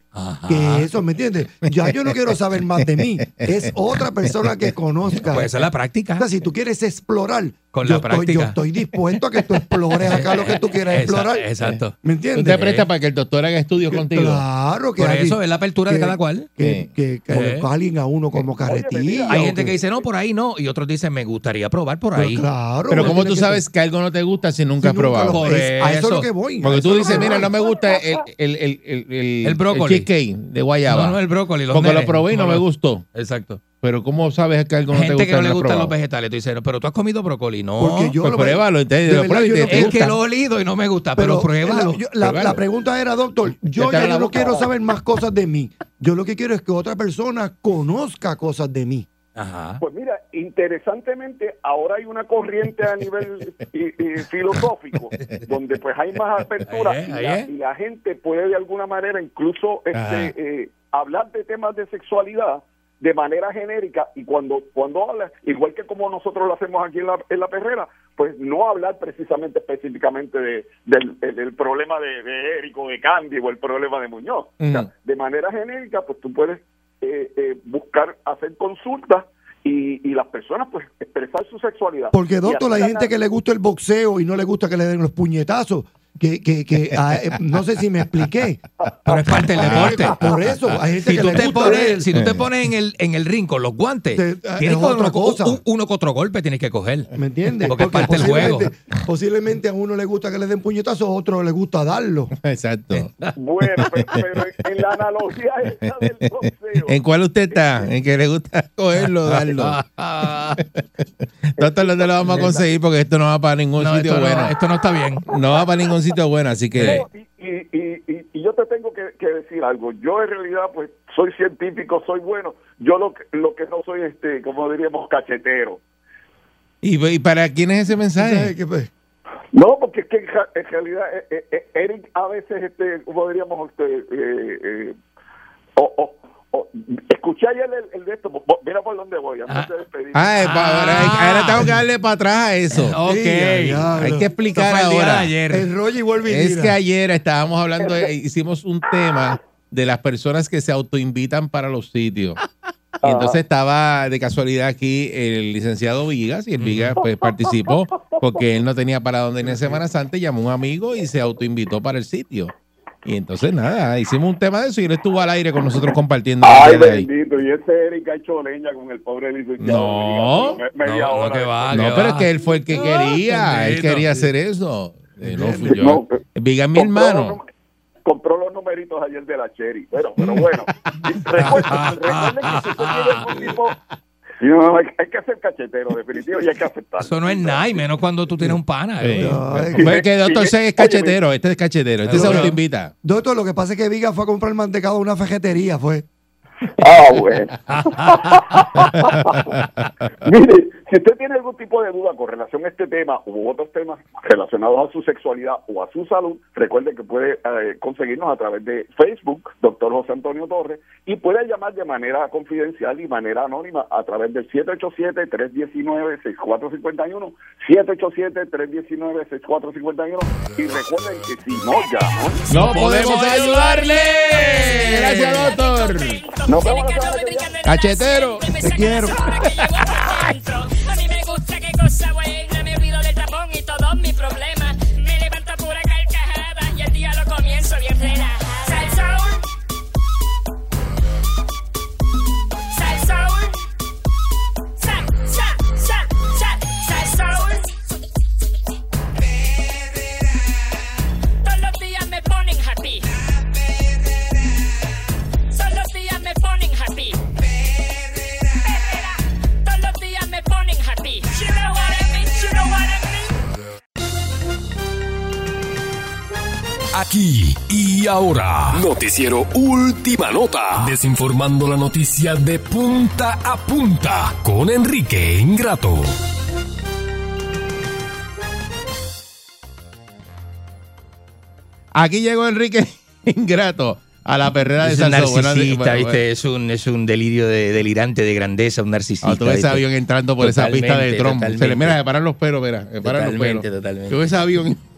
Que eso, ¿me entiendes? Ya yo no quiero saber más de mí, es otra persona que conozca. Pues esa es la O práctica. sea, si tú quieres explorar, Con yo, la estoy, práctica. yo estoy dispuesto a que tú explores acá lo que tú quieras Esa- explorar. exacto. ¿Me Tú entiendes? te prestas para que el doctor haga estudios Que- contigo. Claro que Por alguien- eso es la apertura de que- cada cual. Que, que- que Sí. Eh. alguien a uno Eh, como carretilla. Hay o gente que dice, no, por ahí no. Y otros dicen, me gustaría probar por Pero ahí. Claro. Pero uno ¿cómo tiene tú que- sabes que algo no te gusta si si nunca has nunca probado? lo- Por es- a eso es eso. lo que voy. a Porque tú eso es lo dices, que mira, voy. no me gusta el, el, el, el, el, El brócoli. cheesecake de guayaba. No, no, el brócoli. los porque lo nenes. probé y no Como me los- gustó. Exacto. Pero ¿cómo sabes que algo no te Gente gusta? que no y le has gustan los probado? vegetales. Tú dices, "No, pero tú has comido brócoli. No. Porque yo Pues lo- pruébalo, de entonces, lo verdad, pruebas y yo te- no te me Es que gusta. lo he olido y no me gusta, pero, pruébalo. la- yo- la, Pruébalo. la pregunta era, doctor, yo Vete a ya la yo no boca. quiero saber más cosas de mí. Yo lo que quiero es que otra persona conozca cosas de mí. Ajá. Pues mira, interesantemente, ahora hay una corriente a nivel eh, eh, filosófico, donde pues hay más apertura Ahí es, y, ahí la, es. y la gente puede de alguna manera incluso Ajá. este, eh, hablar de temas de sexualidad de manera genérica y cuando cuando habla, igual que como nosotros lo hacemos aquí en la, en la perrera, pues no hablar precisamente específicamente de- del, el- el problema de, de Eric o de Candy o el problema de Muñoz. O sea, Mm. de manera genérica, pues tú puedes eh, eh, buscar hacer consultas y, y las personas pues expresar su sexualidad. Porque, Y doctor, así hay gente ganar- que le gusta el boxeo y no le gusta que le den los puñetazos. Que, que, que ah, eh, no sé si me expliqué. Pero es parte del deporte. Ah, Ah, Por eso, hay gente Si que tú, le te gusta pones, ver- Eh. si tú te pones en el, en el ring con los guantes, Te- ah, es tienes que otra uno, cosa. un- uno que otro golpe tienes que coger. ¿Me entiendes? Porque, es parte del juego. posiblemente- Posiblemente a uno le gusta que le den puñetazos, a otro le gusta darlo. Eh, Exacto. Bueno, pero, pero en, en la analogía esa del boxeo, ¿En cuál usted está? ¿En que le gusta cogerlo, darlo? Ah, Doctor, ¿dónde lo vamos a conseguir? Porque esto no va para ningún no, sitio esto, bueno. no, esto no está bien. No va para ningún sitio bueno, así que... No, y, y- y- y- y yo te tengo que, que decir algo. Yo en realidad, pues, soy científico, soy bueno. Yo lo, que- lo que no soy, este, como diríamos, cachetero. ¿Y, y para quién es ese mensaje? ¿Sabes qué, pues? No, porque es que en, ja- en realidad eh, eh, eh, Eric a veces, este, como diríamos, este, eh, eh, o, o- o- escuch- escuché ayer el, el de esto. bo- bo- Mira por dónde voy. antes de despedirme. Ah, eh, pa- ahora, hay- ahora tengo que darle para atrás a eso. Ok. Hay que explicar Esto fue el día de ahora. ayer. Enrolla y vuelve y Es tira. que ayer estábamos hablando, eh, hicimos un tema de las personas que se autoinvitan para los sitios. Y entonces estaba de casualidad aquí el licenciado Vigas y el Vigas pues participó porque él no tenía para dónde ir en Semana Santa y llamó a un amigo y se autoinvitó para el sitio. Y entonces nada, hicimos un tema de eso y él estuvo al aire con nosotros compartiendo. la Ay, idea de ahí. bendito. Y ese Eric ha hecho leña con el pobre licenciado. No, Me- media no, no, hora. que va. No, Ah, que pero va. es que él fue el que quería, él bendito. quería hacer eso. Eh, no fui yo. No, Vigas es mi compró los hermano. num- compró los numeritos ayer de la Cherry. Pero, pero bueno. Y recuerden, recuerden que si usted tiene algún tipo. Sí, no, hay, hay que ser cachetero, definitivo, y hay que aceptar. Eso no es nada, y menos cuando tú tienes un pana. Sí. Eh, pues, bro. No, es Fue que doctor Oye, C es cachetero, este es cachetero, este se Seguro. autoinvita. Doctor, lo que pasa es que Viga fue a comprar mantecado a una fajetería, fue. Ah, bueno. Mire, si usted tiene algún tipo de duda con relación a este tema u otros temas relacionados a su sexualidad o a su salud, recuerde que puede eh, conseguirnos a través de Facebook, doctor José Antonio Torres, y puede llamar de manera confidencial y manera anónima a través del 787-319-6451, 787-319-6451, y recuerden que si no llaman, No podemos ayudarle. Gracias, doctor. nos vemos la semana que viene. Cachetero. Te quiero. A mí me gusta que cosa buena, me olvido del tapón y todos mis problemas. Me levanto a pura carcajada y el día lo comienzo bien relajada. Sal Saúl. Sal Saúl. Sal, sal, sal, sal, sal Saúl. Todos los días me ponen happy. Todos los días me ponen happy. Todos los días me ponen happy. You know what I mean, you know what I mean. Aquí y ahora. Noticiero Última Nota. Desinformando la noticia de punta a punta con Enrique Ingrato. Aquí llegó Enrique Ingrato a la perrera de Es San un Buenas- narcisista, bueno, bueno. ¿viste? Es un, es un delirio de- delirante de grandeza, un narcisista. Ah, tú ves ese ¿viste? avión entrando por esa Totalmente, pista de trombo. Se le totalmente. mira, se paran los pelos, mira, se paran los Totalmente, pelos. totalmente. Tú ves ese avión.